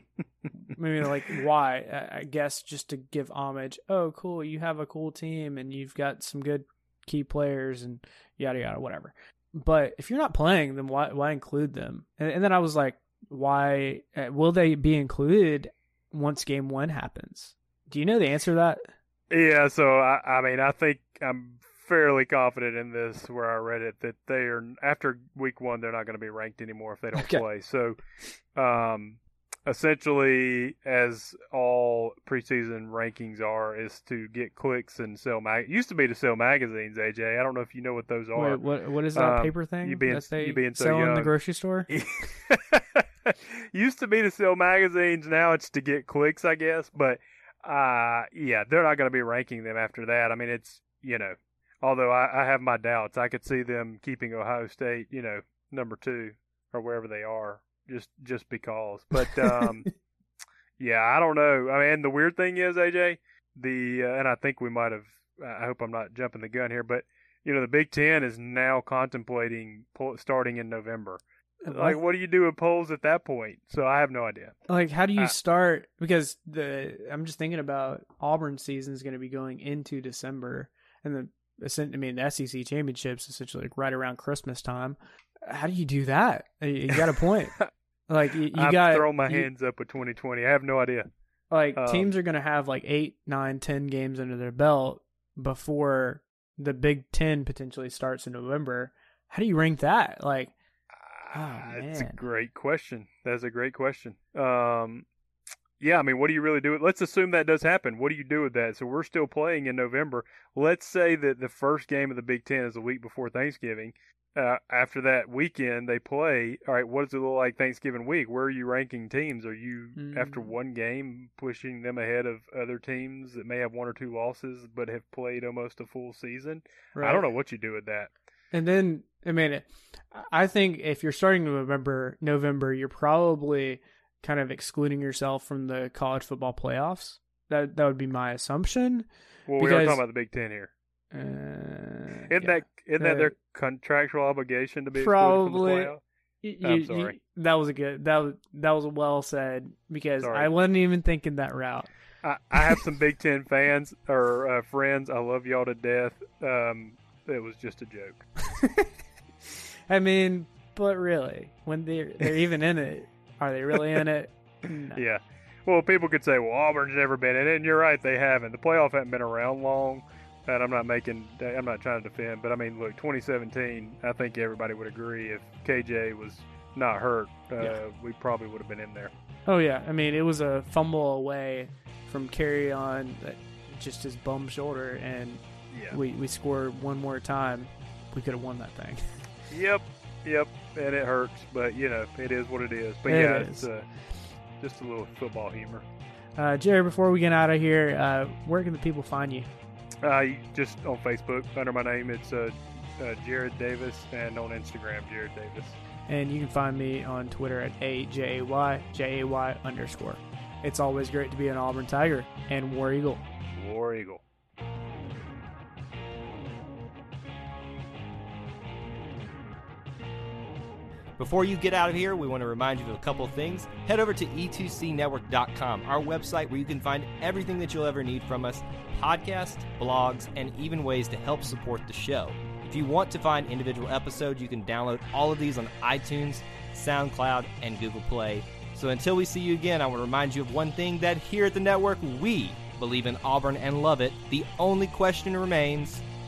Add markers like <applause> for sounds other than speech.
<laughs> maybe like why? I- I guess just to give homage. Oh, cool. You have a cool team and you've got some good key players and yada yada whatever. But if you're not playing, then why why include them? And, and then I was like, why uh, will they be included once game one happens? Do you know the answer to that? Yeah, so I, I mean, I think I'm fairly confident in this where I read it that they are after week one they're not going to be ranked anymore if they don't Okay. play. So, um, essentially, as all preseason rankings are, is to get clicks and sell mag. It used to be to sell magazines. AJ, I don't know if you know what those are. Wait, what what is that Um, paper thing you being- you being so sell in the grocery store? <laughs> used to be to sell magazines now it's to get clicks i guess but uh yeah they're not going to be ranking them after that i mean it's you know although I, I have my doubts i could see them keeping ohio state you know number two or wherever they are just just because but um <laughs> yeah i don't know i mean the weird thing is aj the uh, and i think we might have i hope i'm not jumping the gun here but you know the big ten is now contemplating pull, starting in november like, what do you do with polls at that point? So I have no idea. Like, how do you Uh, start? Because the I'm just thinking about Auburn season is going to be going into December, and the I mean the SEC championships essentially like right around Christmas time. How do you do that? You- got a point. <laughs> like you, you I've got thrown my you- hands up with 2020. I have no idea. Like um, teams are going to have like eight, nine, ten games under their belt before the Big Ten potentially starts in November. How do you rank that? Like, Oh, Ah, It's a great question. That's a great question. Um, yeah, I mean, what do you really do? Let's assume that does happen. What do you do with that? So we're still playing in November. Let's say that the first game of the Big Ten is a week before Thanksgiving. Uh, after that weekend, they play. All right, what does it look like Thanksgiving week? Where are you ranking teams? Are you after Mm. one game pushing them ahead of other teams that may have one or two losses but have played almost a full season? I don't know what you do with that. And then, I mean, I think if you're starting in November, November, you're probably kind of excluding yourself from the college football playoffs. That that would be my assumption. Well, we are Because- talking about the Big Ten here. Uh, Isn't yeah. that isn't that Uh, their contractual obligation to be Probably. excluded from the playoff? Y- I'm sorry. you- that was a good. That was that was well said because Sorry. I wasn't even thinking that route. I, I have some Big Ten fans or uh, friends. I love y'all to death. Um, it was just a joke. <laughs> I mean, but really, when they're they're even in it, are they really in it? <laughs> No. Yeah. Well, people could say, "Well, Auburn's never been in it," and you're right, they haven't. The playoff hasn't been around long, and I'm not making, I'm not trying to defend, but I mean, look, 2017, I think everybody would agree if KJ was not hurt, uh, Yeah. we probably would have been in there. Oh yeah, I mean it was a fumble away from Kerryon, just his bum shoulder, and Yeah. we we scored one more time. We could have won that thing. Yep. Yep, and it hurts, but you know it is what it is. But It yeah, is. it's uh, just a little football humor. Uh, Jerry, before we get out of here, uh, where can the people find you? Uh, just on Facebook under my name, it's uh, uh, Jared Davis, and on Instagram, Jared Davis. And you can find me on Twitter at A-J-A-Y, J-A-Y underscore. It's always great to be an Auburn Tiger and War Eagle. War Eagle. Before you get out of here, we want to remind you of a couple things. Head over to e2cnetwork.com, our website where you can find everything that you'll ever need from us podcasts, blogs, and even ways to help support the show. If you want to find individual episodes, you can download all of these on iTunes, SoundCloud, and Google Play. So until we see you again, I want to remind you of one thing that here at the network, we believe in Auburn and love it. The only question remains